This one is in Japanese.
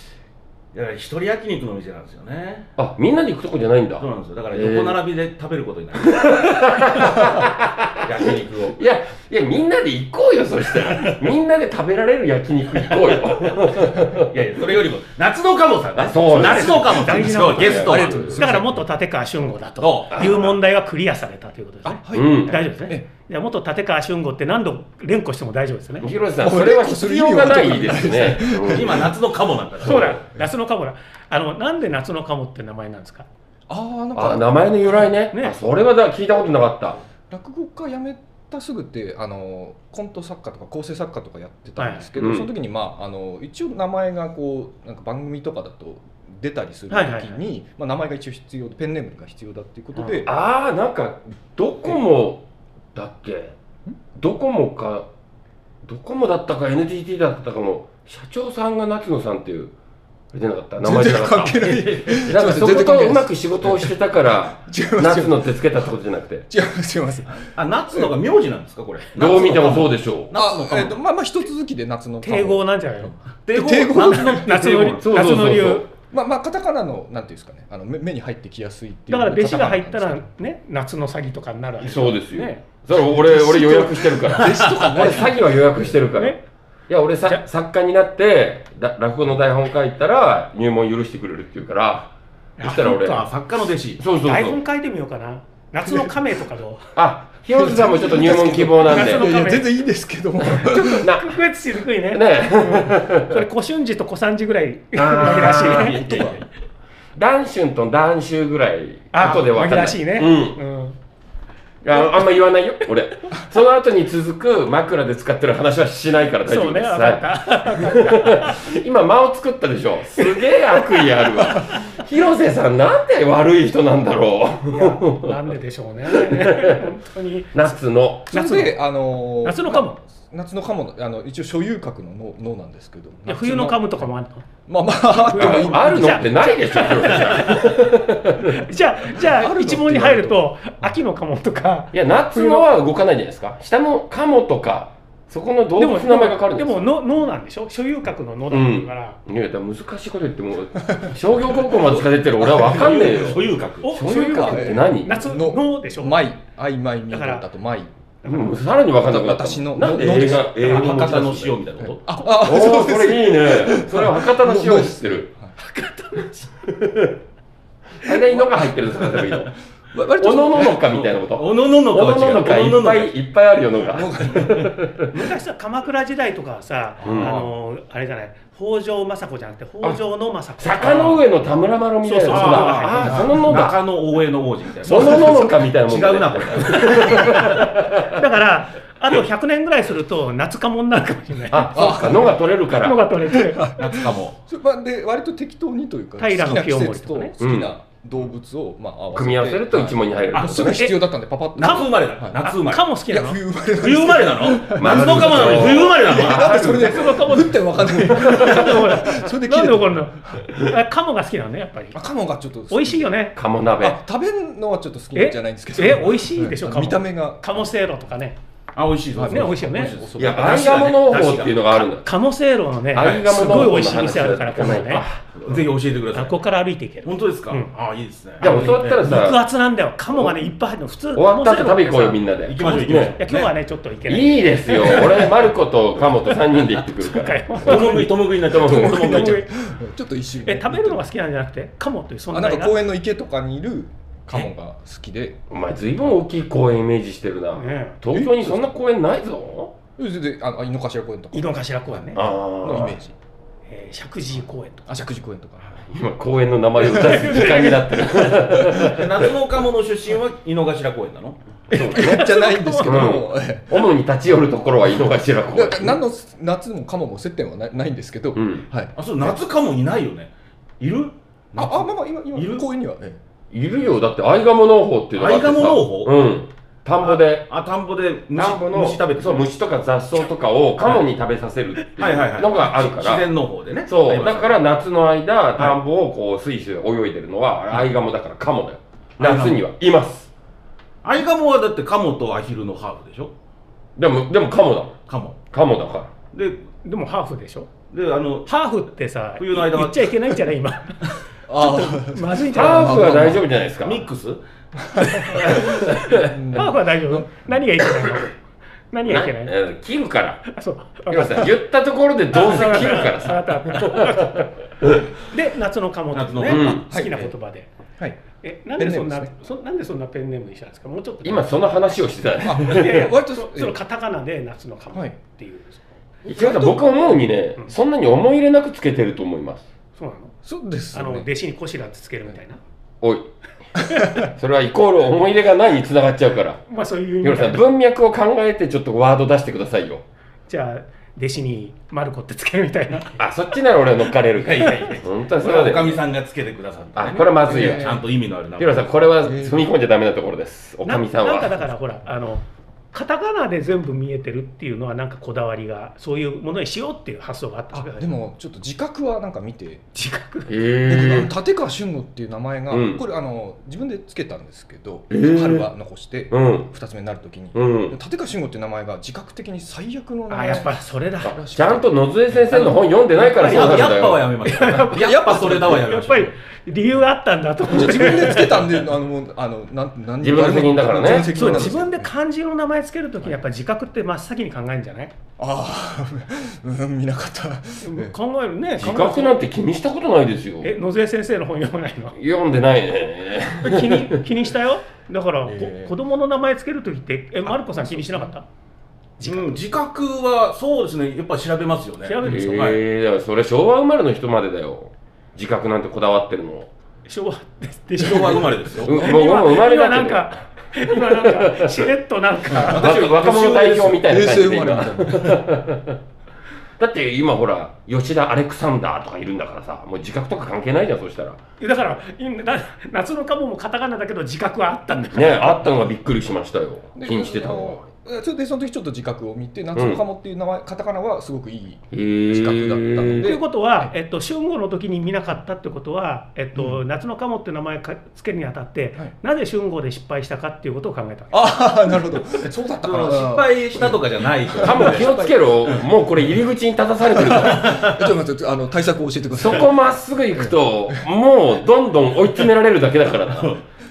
だから一人焼肉の店なんですよね。あ、みんなで行くとこじゃないんだそう。なんですよ。だからえー横並びで食べることになる。 焼肉を。いや、いや、みんなで行こうよ、そしたら。 みんなで食べられる焼肉行こうよ。いやいや、それよりも、夏のカモさんねあ そう夏のカモさん大で事すなよ、ことゲストはあり。がとうございますだから元立川俊吾だという問題はクリアされたということですね。はい。うん大丈夫ですね。いや元立川俊吾って何度連呼しても大丈夫です ね。広瀬さん、それは必要がないですね。うん今、夏のカモなんだから。そうだ、夏のカモだ。あの、なんで夏のカモって名前なんですか。ああ、なんあ、か名前の由来ね。ねあそれはだ聞いたことなかった。落語家辞めたすぐってあのコント作家とか構成作家とかやってたんですけど、はいその時にまああの一応名前がこうなんか番組とかだと出たりする時はいはいに、まあ名前が一応必要ペンネームが必要だっていうことで、あー、なんか、ドコモだっけドコモか、ドコモだったか NTT だったかも、社長さんが夏野さんっていう、あれじゃなかった名前全じゃ然なか関っ係ない。違た。いなんかそことうまく仕事をしてた から、ます違夏います野ってつけたってことじゃなくて。違います違います。あ、夏のが名字なんですか、これ。どう見てもそうう。でしょう。夏のあカえモっ、。とまあまあ一続きで夏の帝モ豪なんじゃないの。帝帝豪豪夏の夏帝の豪流夏の流。まあまあカタカナのなんていうんですかねあの目目に入ってきやすいっていうだから弟子が入ったカらね、夏の詐欺とかになるわけそうですよ。ねそれ俺俺予約してるから。タカナなんです弟子とかな俺い詐欺は予約してるから。ねいや俺さ作家になってだ落語の台本書いたら入門許してくれるって言うから。そしたら俺あそっか作家の弟子そうそう台そう本書いてみようかな夏の亀とか どあ広瀬さんもちょっと入門希望なんで夏のいや亀いや全然いいんですけどもなう区別しにくいねねそれ古春時と小三時ぐらいえ紛らわしいあねー蘭春と蘭秋ぐらいあ後で分かんない紛らわしいねうんうんああんま言わないよ、俺。その後に続く枕で使ってる話はしないから大丈そう夫でねす。分かったはい今間を作ったでしょ。すげえ悪意あるわ。広瀬さんなんて悪い人なんだろいや なんででしょうね本当にう。夏の。それであのー夏のカム夏のカモあの一応所有格の脳脳なんですけどいや冬のカムとかもあるのまあまああってもいいあるのってないでしょ、広瀬さん。じゃあ、じゃああ、るの一問に入ると、秋のカモとか。いや、夏のは動かないんじゃないですか。下のカモとか、そこの動で物も、の名前が変わるんでですも、かの、脳なんでしょ所有格の脳だから。いや、だから難しいこと言っても、商業高校までしか出てる俺は分かんねえよ。所有格お、所所有有格格。って何夏の脳でしょマイ、アイマイミーだかだらとマイ。うん、さらに分かんなくなった。私のなんでの映画、映画博の多の塩みたいなことあ、あ、おお、そうそです。れいいね。それは博多の塩を知ってる。博多の塩。間に「の」が入ってるんですから、でもいいの。わ割おのとののかみたいなこと。おのののかおのは違のうのかいっぱいいっぱいあるよ、のが。昔さ、鎌倉時代とかはさ、あうんの、あれじゃない、北条政子じゃなくて、北条の政子。坂の上の田村麻呂みたいなことそうそうだ。ああー、そののだ。中野大江の王子みたいなそのののかみたいなもんだね違うなこれだから、あと100年ぐらいすると、夏カモになるかもしれない。あ、そっか、のが取れるからの。が取れて。夏かもそれまあで割と適当にというか、平好きな季清盛節ととか好ねきな動物をまあ合わせて組み合わせると一問に入る。はいすぐ必要だったんでパパッと。夏生まれだはい夏生まれカモ好きいなやの冬生まれなんで冬生まれなの夏のかもなのに冬生まれなのだってそれで冬ってわかんない。なんで怒るのそれでなん切でれた怒るのあカモが好きなのね、やっぱりあ。カモがちょっと美味しいよね。鴨鍋。あ食べるのはちょっと好きじゃないんですけど。ええ美味しいでしょはカモ見た目が。カモセイロとかね。あ美味しいそうそうね美味しいよねですいや、アイガモ農法っていうのがあるんだ。カモセイロのねアイ、ガすモごい美農味法しいの話店あるから、ここね。あぜひ教えてくださあいここから歩いていける。本当ですかうんあいいですねじゃあ、教わったら肉さ、厚なんだよ。カモがね、いっぱい入ってる。普通、終わった後カモ食べセイ行ロこうよ、みんなで。行きましょう行きましょういや、今日はね、ちょっと行けない。いいです よ。俺、マルコとカモと3人で行ってくるから。トモグイトモグイになっちゃうトモトモグイグイになっちゃううんちょっと一瞬。え、食べるのが好きなんじゃなくて、カモという存あ在ながんか。公園の池とかにいるカモが好きで。お前、ずいぶん大きい公園イメージしてるな。ね東京にそんな公園ないぞ。全然あの井の頭公園とか井の頭公園ねあ。のイメあー。ジ。えー石神井公園とか。あ石神井公園とか。今、公園の名前を出す時間にな ってる。夏のかもの出身は井の頭公園なのじゃないんですけども。主に立ち寄るところは井の頭公なん園か。何の夏もカモも接点はないないんですけど、うん。はい。あそう夏かもいないよねいるあ、あ、まあまあ今いる今公園には、えいるよ。だって、アイガモ農法っていうのがあってさ。アイガモ農法うん。田んぼで。あ田んぼで虫田んぼの虫食べてそう虫とか雑草とかをカモに食べさせるっていうはいはいはいのがあるから、自然の方でねありそまうすだから夏の間田んぼをこうスイスイ泳いでるのは、アイガモだからカモだよ夏にはいますアイガモはだってカモとアヒルのハーフでしょでもでもカモだもんカモカモだかででも、ハーフでしょであのハーフってさ、冬の間は言っちゃいけないんじゃない今。 あまずいんじらゃないハーフは大丈夫じゃないですかミックスハーフは大丈夫何がいけないの何がいけないのな切るからあ、そう。今さん言ったところでどうせ切るから さわかったわかった で、夏のカモとかね、夏のうん好きな言葉で。はい。え、なんでそんな、ペンネームそなんでそんなペンネームにしたんですか。もうちょっと。今その話をしてたあねいやいや、割とそえそのカタカナで夏のカモっていう。池田さん僕思うにねうんそんなに思い入れなくつけてると思いますそうなの。そうですあよの、ね。弟子にコシラってつけるみたいな。 おいそれはイコール思い入れがないにつながっちゃうからまあ、そういう意ヨ味ルさんで。文脈を考えてちょっとワード出してくださいよじゃあ、弟子にマルコってつけるみたいな。あそっちなら俺は乗っかれ るからいやいやいや本当にそこれれははおかねみさんがつけてくださった、あこれはまずいよえちえゃんと意味のある名ヒロさん、これは踏み込んじゃダメなところです。おなかみさんなんかだは。から、ほら、あの。カタカナで全部見えてるっていうのはなんかこだわりがそういうものにしようっていう発想があったんですあよねでもちょっと自覚はなんか見て、自覚僕あのえ立川俊吾っていう名前が、うんこれあの自分でつけたんですけど、えー春は残してえ。うん。二つ目になるときに、うん。立川俊吾っていう名前が自覚的に最悪の名あ前やっぱそれだらしくちてゃんと野添先生の本読んでないからそうなやんっだぱはよ。やめましょうやっぱそれだはやめやまっしょぱうり理由あったんだと思っ自分て。でつけたんで、あの、もうあの、なん、なん自分の責任だからね自分の責そう任なんで自すよ分で漢字の名前えつけるとき、やっぱ自覚って真っ先に考えるんじゃないああ、うん、見なかった。え考えるね、自覚なんて気にしたことないですよ。え、野添先生の本読まないの読んでないね。 気に気にしたよ。だから、こええ子供の名前つけるときって、え、マルコさん気にしなかった自覚うん、自覚はそうですねやっぱ調べますよね調べるでしょ、はいええだからそれ昭和生まれの人までだよ。自覚なんてこだわってるの。昭和ですでしょ昭和生まれですよう僕今も生まれだけど今なんか、今なんか、しれっとなんか、若若者代表みたいな平感成じで生ま今れみたいな。だって今ほら吉田アレクサンダーとかいるんだからさもう自覚とか関係ないじゃんそしたらねだから、今な夏のカモもカタカナだけど、自覚はあったんだよ。あったのがびっくりしましたよで気にしてたあののえちょっとでその時ちょっと自覚を見て、夏のカモっていう名前、カタカナはすごくいい。へえ自覚だったのといでうことは、えっと、春号の時に見なかったってことは、えっと夏のカモって名前かつけるにあたって、はいなぜ春号で失敗したかっていうことを考えたわけああ、なるほど。そうだったそかのな。失敗したとかじゃないとカモ気をつけろもうこれ入り口に立たされてるからちょっと待って、あの対策を教えてくだそさい。こまっすぐ行くともうどんどん追い詰められるだけだからな